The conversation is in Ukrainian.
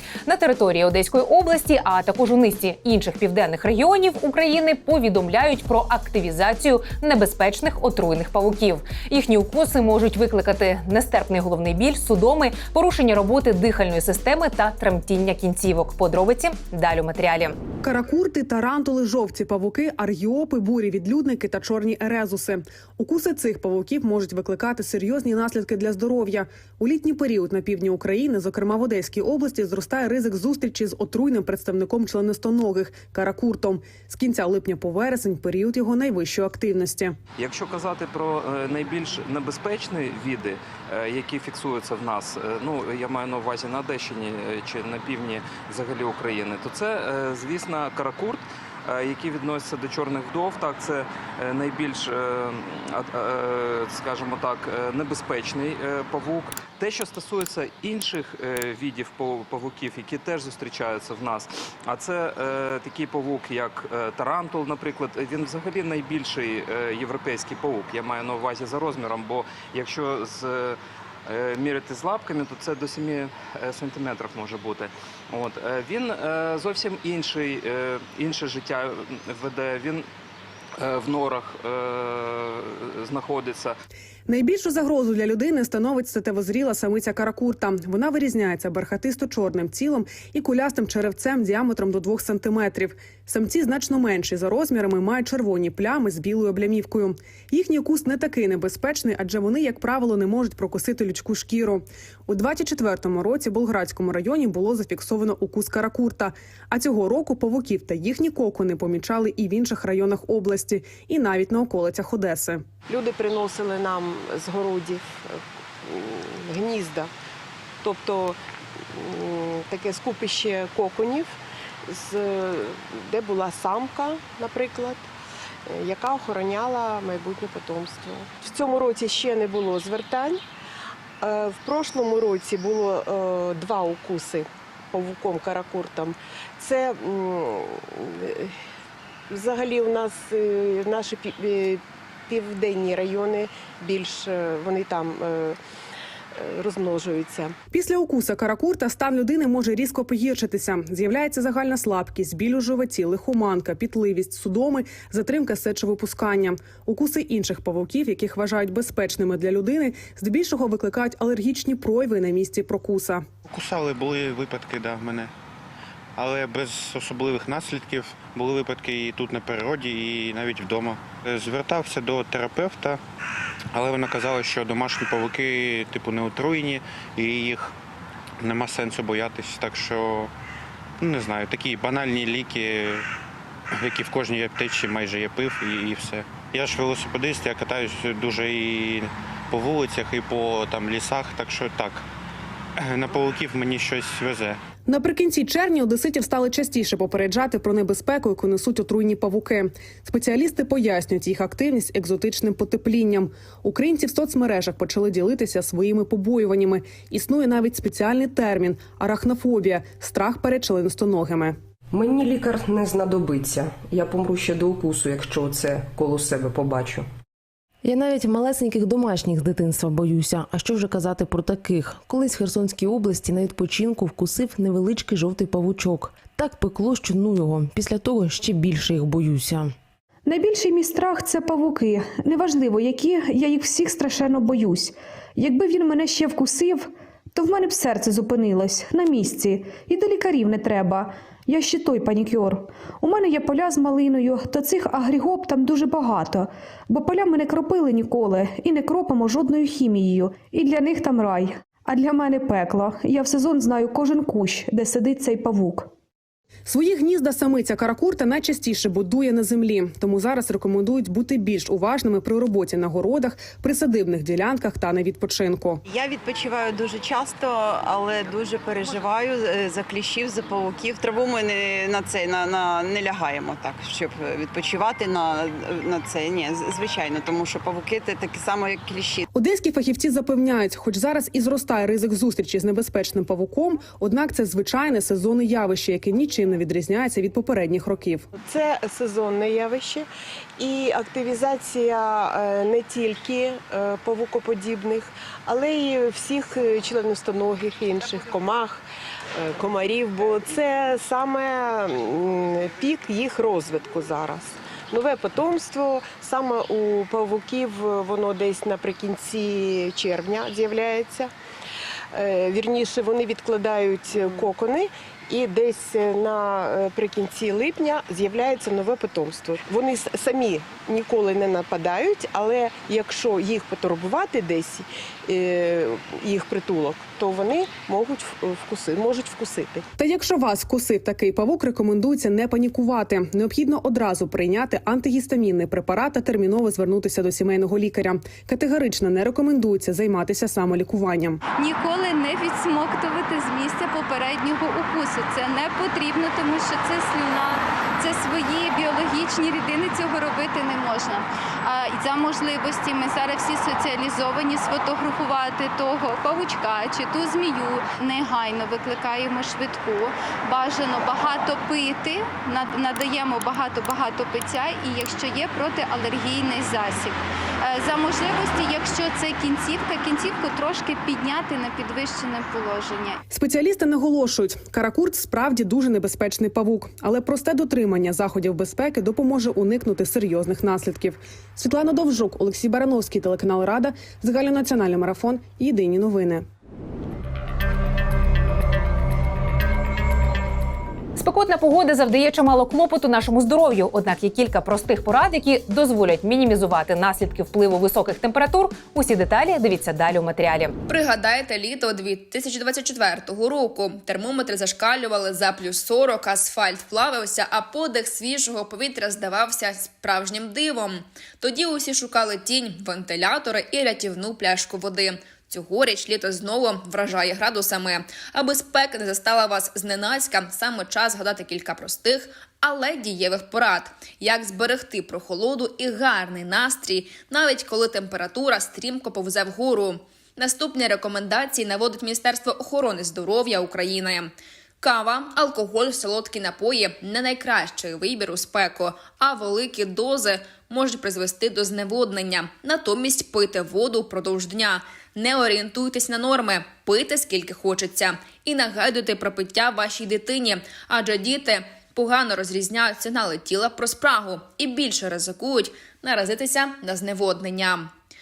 На території Одеської області, а також у низці інших південних регіонів України повідомляють про активізацію небезпечних отруйних павуків. Їхні укуси можуть викликати нестерпний головний біль, судоми, порушення роботи дихальної системи та тремтіння кінцівок. Подробиці далі у матеріалі. Каракурти, тарантули, жовті павуки, аргіопи, бурі відлюдники та чорні ерезуси. Укуси цих павуків можуть викликати серйозні наслідки для здоров'я. У літній період на півдні України, зокрема в Одеській області, зростає ризик зустрічі з отруйним представником членистоногих каракуртом. З кінця липня по вересень період його найвищої активності. Якщо казати про е, найбільш небезпечні види, е, які фіксуються в нас, е, ну я маю на увазі на Одещині чи на півдні взагалі України, то це, звісно, каракурт. Е, Які відносяться до чорних вдов, так це е, найбільш, е, скажімо так, небезпечний павук. Те, що стосується інших пав- павуків, які теж зустрічаються в нас, а це такий павук, як тарантул, наприклад, він взагалі найбільший європейський павук. Я маю на увазі за розміром, бо якщо з міряти з лапками, то це до 7 е, сантиметрів може бути. От е, він е, зовсім інший, е, інше життя веде. Він е, в норах е, знаходиться. Найбільшу загрозу для людини становить статевозріла самиця каракурта. Вона вирізняється бархатисто-чорним тілом і кулястим черевцем діаметром до 2 сантиметрів. Самці значно менші за розмірами, мають червоні плями з білою облямівкою. Їхній укус не такий небезпечний, адже вони, як правило, не можуть прокусити людську шкіру. У 24-му році в Болградському районі було зафіксовано укус каракурта. А цього року павуків та їхні кокони помічали і в інших районах області, і навіть на околицях Одеси. Люди приносили нам з городів е, гнізда, тобто таке скупище коконів, де була самка, наприклад, е, яка охороняла майбутнє потомство. В цьому році ще не було звертань. Е, В прошлому році було два укуси павуком каракуртом. Це взагалі у нас наші південні райони більш е, вони там е, е, розмножуються. Після укуса каракурта стан людини може різко погіршитися. З'являється загальна слабкість, біль у животі, лихоманка, пітливість, судоми, затримка сечовипускання. Укуси інших павуків, яких вважають безпечними для людини, здебільшого викликають алергічні прояви на місці прокуса. Кусали, були випадки, да, в мене. Але без особливих наслідків були випадки і тут на природі, і навіть вдома. Е, Звертався до терапевта, але вона казала, що домашні павуки типу не отруєні і їх нема сенсу боятись. Так що, ну не знаю, такі банальні ліки, які в кожній аптечці майже є пив і, і все. Я ж велосипедист, я катаюсь дуже і по вулицях, і по там лісах, так що так. На павуків мені щось везе. Наприкінці червня одеситів стали частіше попереджати про небезпеку, яку несуть отруйні павуки. Спеціалісти пояснюють їх активність екзотичним потеплінням. Українці в соцмережах почали ділитися своїми побоюваннями. Існує навіть спеціальний термін арахнофобія страх перед членистоногими. Мені лікар не знадобиться. Я помру ще до укусу, якщо це коло себе побачу. Я навіть малесеньких домашніх з дитинства боюся. А що вже казати про таких? Колись в Херсонській області на відпочинку вкусив невеличкий жовтий павучок. Так пекло, що ну його. Після того ще більше їх боюся. Найбільший мій страх це павуки. Неважливо, які, я їх всіх страшенно боюсь. Якби він мене ще вкусив, то в мене б серце зупинилось на місці, і до лікарів не треба. Я ще той панікюр. У мене є поля з малиною, то цих агрігоп там дуже багато, бо поля ми не кропили ніколи і не кропимо жодною хімією, і для них там рай. А для мене пекло. Я в сезон знаю кожен кущ, де сидить цей павук. Свої гнізда самиця каракурта найчастіше будує на землі, тому зараз рекомендують бути більш уважними при роботі на городах, присадибних ділянках та на відпочинку. Я відпочиваю дуже часто, але дуже переживаю е, за кліщів, за павуків. Траву ми не на це на, на не лягаємо так, щоб відпочивати на, на це. Ні, звичайно, тому що павуки це такі само, як кліщі. Одеські фахівці запевняють, хоч зараз і зростає ризик зустрічі з небезпечним павуком, однак це звичайне сезонне явище, яке нічим не відрізняється від попередніх років. Це сезонне явище і активізація е, не тільки е, павукоподібних, але й всіх е, членистоногих і інших комах, комарів, бо це саме пік їх розвитку зараз. Нове потомство саме у павуків воно десь наприкінці червня з'являється. Вірніше, вони відкладають кокони, і десь е, наприкінці липня з'являється нове потомство. Вони самі ніколи не нападають, але якщо їх потурбувати десь е, їх притулок, то вони можуть вкуси, можуть вкусити. Та якщо вас вкусив такий павук, рекомендується не панікувати. Необхідно одразу прийняти антигістамінний препарат та терміново звернутися до сімейного лікаря. Категорично не рекомендується займатися самолікуванням. Ніколи не відсмоктувати з місця попереднього укусу. Це не потрібно, тому що це слюна, це свої біологічні рідини. Цього робити не можна. А і за можливості ми зараз всі соціалізовані сфотографувати того павучка чи ту змію. Негайно викликаємо швидку. Бажано багато пити, над- надаємо багато багато пиття, і якщо є протиалергійний засіб. Е, За можливості, якщо це кінцівка, кінцівку трошки підняти на підвищене положення. Спеціалісти наголошують, каракурт справді дуже небезпечний павук, але просте дотримання заходів безпеки допоможе уникнути серйозних наслідків. Світлана Довжук, Олексій Барановський, телеканал Рада, загальнонаціональний марафон. Єдині новини. Спекотна погода завдає чимало клопоту нашому здоров'ю. Однак є кілька простих порад, які дозволять мінімізувати наслідки впливу високих температур. Усі деталі дивіться далі у матеріалі. Пригадайте літо 2024 року. Термометри зашкалювали за плюс 40, асфальт плавився, а подих свіжого повітря здавався справжнім дивом. Тоді усі шукали тінь, вентилятори і рятівну пляшку води. Цьогоріч літо знову вражає градусами. Аби спека не застала вас зненацька, саме час згадати кілька простих, але дієвих порад, як зберегти прохолоду і гарний настрій, навіть коли температура стрімко повзе вгору. Наступні рекомендації наводить Міністерство охорони здоров'я України. Кава, алкоголь, солодкі напої не найкращий вибір у спеку, а великі дози можуть призвести до зневоднення. Натомість пийте воду впродовж дня. Не орієнтуйтесь на норми, пийте скільки хочеться, і нагадуйте про пиття вашій дитині, адже діти погано розрізняють сигнали тіла про спрагу і більше ризикують наразитися на зневоднення.